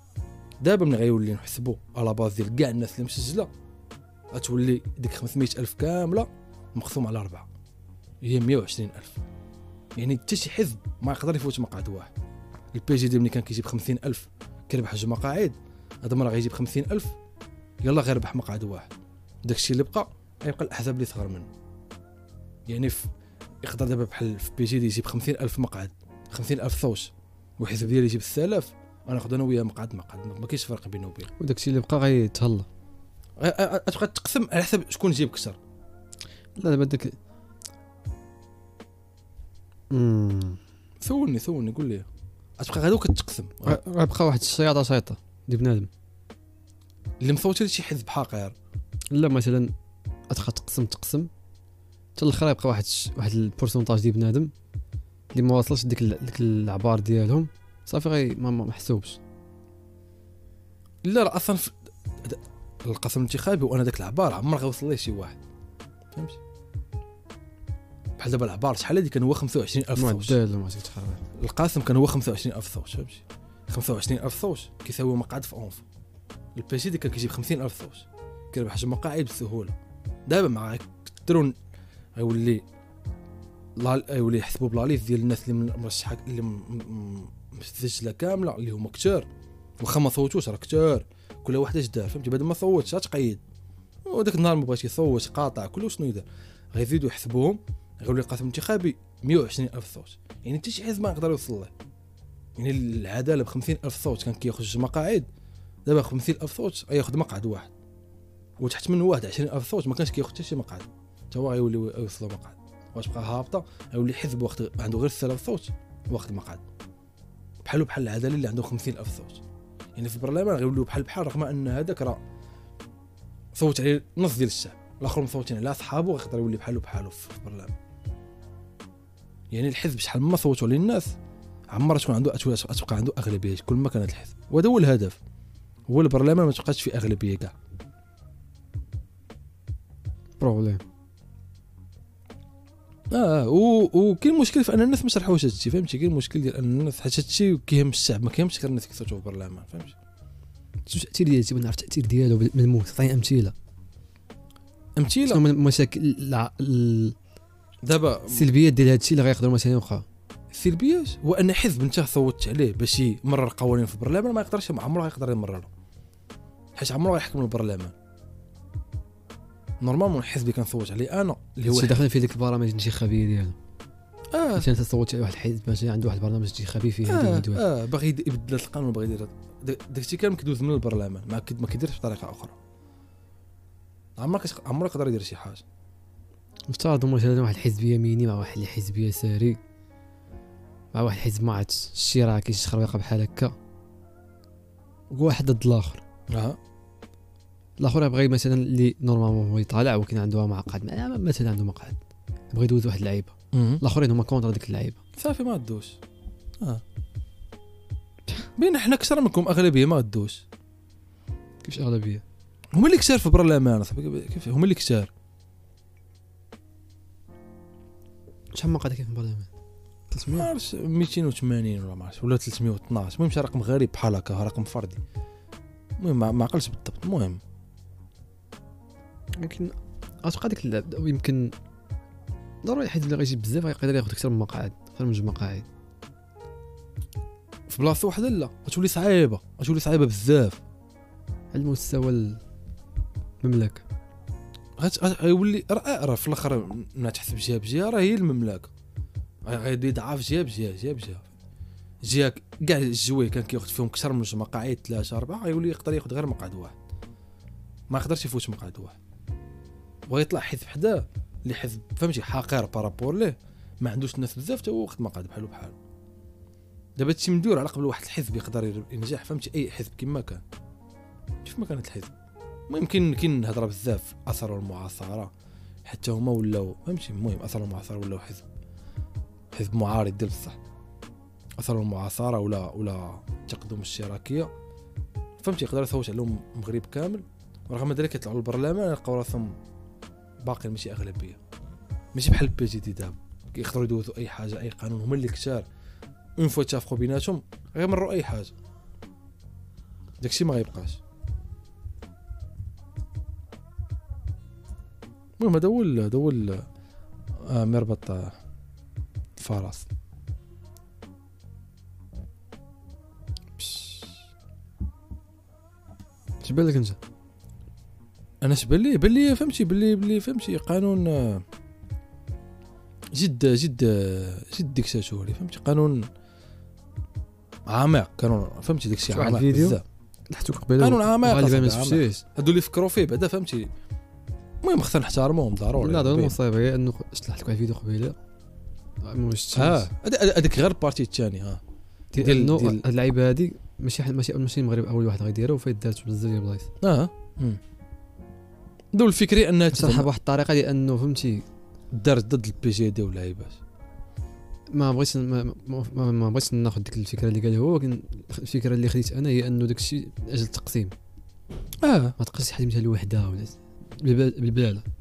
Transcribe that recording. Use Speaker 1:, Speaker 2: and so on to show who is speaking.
Speaker 1: دابا من غيولي نحسبوا على باز ديال كاع الناس اللي مسجله غتولي ديك 500 الف كامله مقسوم على اربعه هي 120 الف يعني حتى شي حزب ما يقدر يفوت مقعد واحد البي جي دي ملي كان كيجيب 50000 الف كيربح جوج مقاعد هذا المره غيجيب 50000 الف يلا غيربح مقعد واحد داكشي اللي بقى غيبقى الاحزاب اللي صغر منه يعني في يقدر دابا بحال في بي جي دي يجيب 50000 الف مقعد 50000 الف صوت وحزب ديالي يجيب 6000 غناخذ انا وياه مقعد مقعد ما كاينش فرق بينه وبينه
Speaker 2: وداك الشيء اللي بقى غيتهلا
Speaker 1: غي- غي- غتبقى تقسم على حسب شكون جيب كثر
Speaker 2: لا دابا داك
Speaker 1: ثولني ثولني قول لي غتبقى غدا وكتقسم
Speaker 2: راه راه بقى واحد الشياطه شيطه ديال بنادم
Speaker 1: اللي مصوت لشي حزب حقير
Speaker 2: لا مثلا تبقى تقسم تقسم حتى الاخر يبقى واحد الش- واحد البورسونتاج ديال بنادم اللي ما واصلش ديك ال- ديك العبار ديالهم صافي غي ما ما محسوبش
Speaker 1: لا راه اصلا في د- القسم الانتخابي وانا ذاك العبار عمر غيوصل ليه شي واحد فهمت بحال دابا العبار شحال هذه كان هو 25000 صوت
Speaker 2: معدل وما تخرب
Speaker 1: القاسم كان هو 25000 صوت فهمت 25000 صوت كيساوي مقعد في اونف البي سي دي كان كيجيب 50000 صوت كيربح جوج مقاعد بسهوله دابا مع كثروا غيولي لا غيولي يحسبوا بلا ليست ديال الناس اللي من- مرشحه اللي م- م- مسجله كامله اللي هما كثار واخا ما صوتوش راه كثار كل واحد اش دار فهمتي بعد ما صوتش غتقيد وداك النهار ما بغاش يصوت قاطع كله شنو يدير غيزيدوا يحسبوهم غيولي القاسم الانتخابي 120000 صوت يعني حتى شي حزب ما يقدر يوصل له يعني العداله ب 50000 صوت كان كياخذ جوج مقاعد دابا 50000 صوت غياخذ مقعد واحد وتحت منه واحد 20000 صوت ما كانش كياخذ حتى شي مقعد حتى هو غيولي يوصلوا مقعد وتبقى هابطه غيولي حزب وقت عنده غير 6000 صوت واخد مقعد بحالو بحال العداله اللي عنده 50000 صوت يعني في البرلمان غيوليو بحال بحال رغم ان هذاك راه صوت عليه نص ديال الشعب الاخر مصوتين على صحابو غيقدر يولي بحالو بحالو في البرلمان يعني الحزب شحال ما صوتوا عليه الناس عمرها تكون عنده أتولاش تبقى عنده اغلبيه كل ما كانت الحزب وهذا هو الهدف هو البرلمان ما تبقاش فيه اغلبيه كاع
Speaker 2: بروبليم
Speaker 1: اه و- وكاين مشكل في ان الناس ما شرحوش هذا الشيء فهمتي كاين مشكل ديال ان الناس حيت هذا الشيء كيهم الشعب ما كيهمش غير الناس كيصوتوا في البرلمان فهمتي
Speaker 2: شنو التاثير ديالو تيبغي نعرف التاثير ديالو من الموت عطيني امثله شنو
Speaker 1: امثله
Speaker 2: هما المشاكل الع-
Speaker 1: دابا
Speaker 2: السلبيات ديال هادشي اللي غيقدروا مثلا يوقعوا
Speaker 1: السلبيات هو ان حزب انت صوتت عليه باش يمرر قوانين في البرلمان ما يقدرش ما عمره يقدر يمرره حيت عمره يحكم البرلمان نورمالمون الحزب اللي كنصوت عليه انا اللي هو
Speaker 2: شي داخلين في ديك البرامج الانتخابيه ديالو
Speaker 1: اه
Speaker 2: مثلا تصوت على واحد الحزب مثلا عنده واحد البرنامج انتخابي فيه هادي
Speaker 1: اه,
Speaker 2: وهادي وهادي.
Speaker 1: آه باغي يد- يبدل القانون باغي يدير داكشي كامل كيدوز من البرلمان ما كيد- ما كيديرش بطريقه اخرى عمرك كتق- عمرك يقدر يدير شي حاجه
Speaker 2: نفترضوا مثلا واحد الحزب يميني مع واحد الحزب يساري مع واحد الحزب ما عرفتش الشراكي شي خرويقه بحال هكا واحد ضد الاخر
Speaker 1: اه
Speaker 2: الاخر يبغي مثلا اللي نورمالمون هو يطالع ولكن عنده معقد ما- ما- مثلا عنده معقد يبغي يدوز واحد اللعيبه الاخرين هما كونتر ديك اللعيبه
Speaker 1: صافي ما غدوش اه بين حنا كثر منكم اغلبيه ما غدوش
Speaker 2: كيفاش اغلبيه
Speaker 1: هما اللي كثار في البرلمان صاحبي كيف هما اللي كثار
Speaker 2: شحال ما قادك في البرلمان 300
Speaker 1: ما عرفتش 280 ولا ما عرفتش ولا 312 المهم شي رقم غريب بحال هكا رقم فردي المهم ما- ما عقلتش بالضبط المهم
Speaker 2: يمكن اتوقع ديك اللعب يمكن ضروري الحزب اللي غيجيب بزاف غيقدر ياخذ اكثر من مقعد اكثر من جوج مقاعد
Speaker 1: في بلاصه واحده لا غتولي صعيبه غتولي صعيبه بزاف
Speaker 2: على مستوى المملكه
Speaker 1: غت- غت- غيولي راه راه في الاخر ما تحسب جهه بجهه راه هي المملكه غي- غيدي ضعاف جهه بجهه جهه بجهه جهه كاع الجوي كان كياخذ فيهم اكثر من جوج مقاعد ثلاثه اربعه غيولي يقدر ياخذ غير مقعد واحد ما يقدرش يفوت مقعد واحد ويطلع حزب حداه اللي حزب فهمتي حقير بارابور ليه ما عندوش الناس بزاف حتى هو واخد مقعد بحالو بحالو دابا هادشي مدير على قبل واحد الحزب يقدر ير- ينجح فهمتي اي حزب كما كان كيف ما كانت الحزب المهم كاين كاين الهضره بزاف اثر المعاصره حتى هما ولاو فهمتي المهم اثر المعاصره ولاو حزب حزب معارض ديال بصح اثر المعاصره ولا ولا تقدم الشراكيه فهمتي يقدر يصوت عليهم المغرب كامل ورغم ذلك يطلعوا للبرلمان يلقاو راسهم باقي ماشي اغلبيه ماشي بحال البي جي دي دابا كيقدروا يدوزوا اي حاجه اي قانون هما اللي كثار اون فوا اتفقوا بيناتهم غيمروا اي حاجه داكشي ما غيبقاش المهم هذا هو ال- هذا هو ال- آه، مربط آه، الفرس
Speaker 2: اش بالك انت
Speaker 1: انا شبان لي بان لي فهمتي بلي بلي فهمتي قانون آه، جد جد آه، جد ديكتاتوري فهمتي قانون عميق قانون فهمتي داكشي
Speaker 2: شو واحد
Speaker 1: عميق
Speaker 2: الفيديو؟
Speaker 1: بزاف
Speaker 2: لحتوك قبيله
Speaker 1: قانون عامة
Speaker 2: غالبا ما
Speaker 1: قصد عامة.
Speaker 2: شفتيش
Speaker 1: هادو اللي فكروا فيه بعدا فهمتي المهم خصنا نحترموهم ضروري
Speaker 2: لا ضروري
Speaker 1: بيه.
Speaker 2: المصيبه هي انه شلحت لك واحد الفيديو قبيله ما شفتيش
Speaker 1: اه هاد- هاد- هاديك غير البارتي الثاني ها
Speaker 2: ديال
Speaker 1: ديال-
Speaker 2: انه
Speaker 1: ديال-
Speaker 2: هاد اللعيبه هادي ماشي حل- ماشي ماشي المغرب اول واحد غيديرها فايت دارت في بزاف ديال البلايص
Speaker 1: اه مم. دول الفكري انها
Speaker 2: شرحها بواحد الطريقه ديال انه فهمتي
Speaker 1: دارت ضد البي جي دي واللعيبات
Speaker 2: ما بغيتش ما, ما, ما- ما بغيتش ناخذ ديك الفكره اللي قال هو ولكن الفكره اللي خديت انا هي انه داك الشيء من اجل التقسيم
Speaker 1: اه
Speaker 2: ما تبقاش شحال مثال وحده ولا بالب- بالبلالة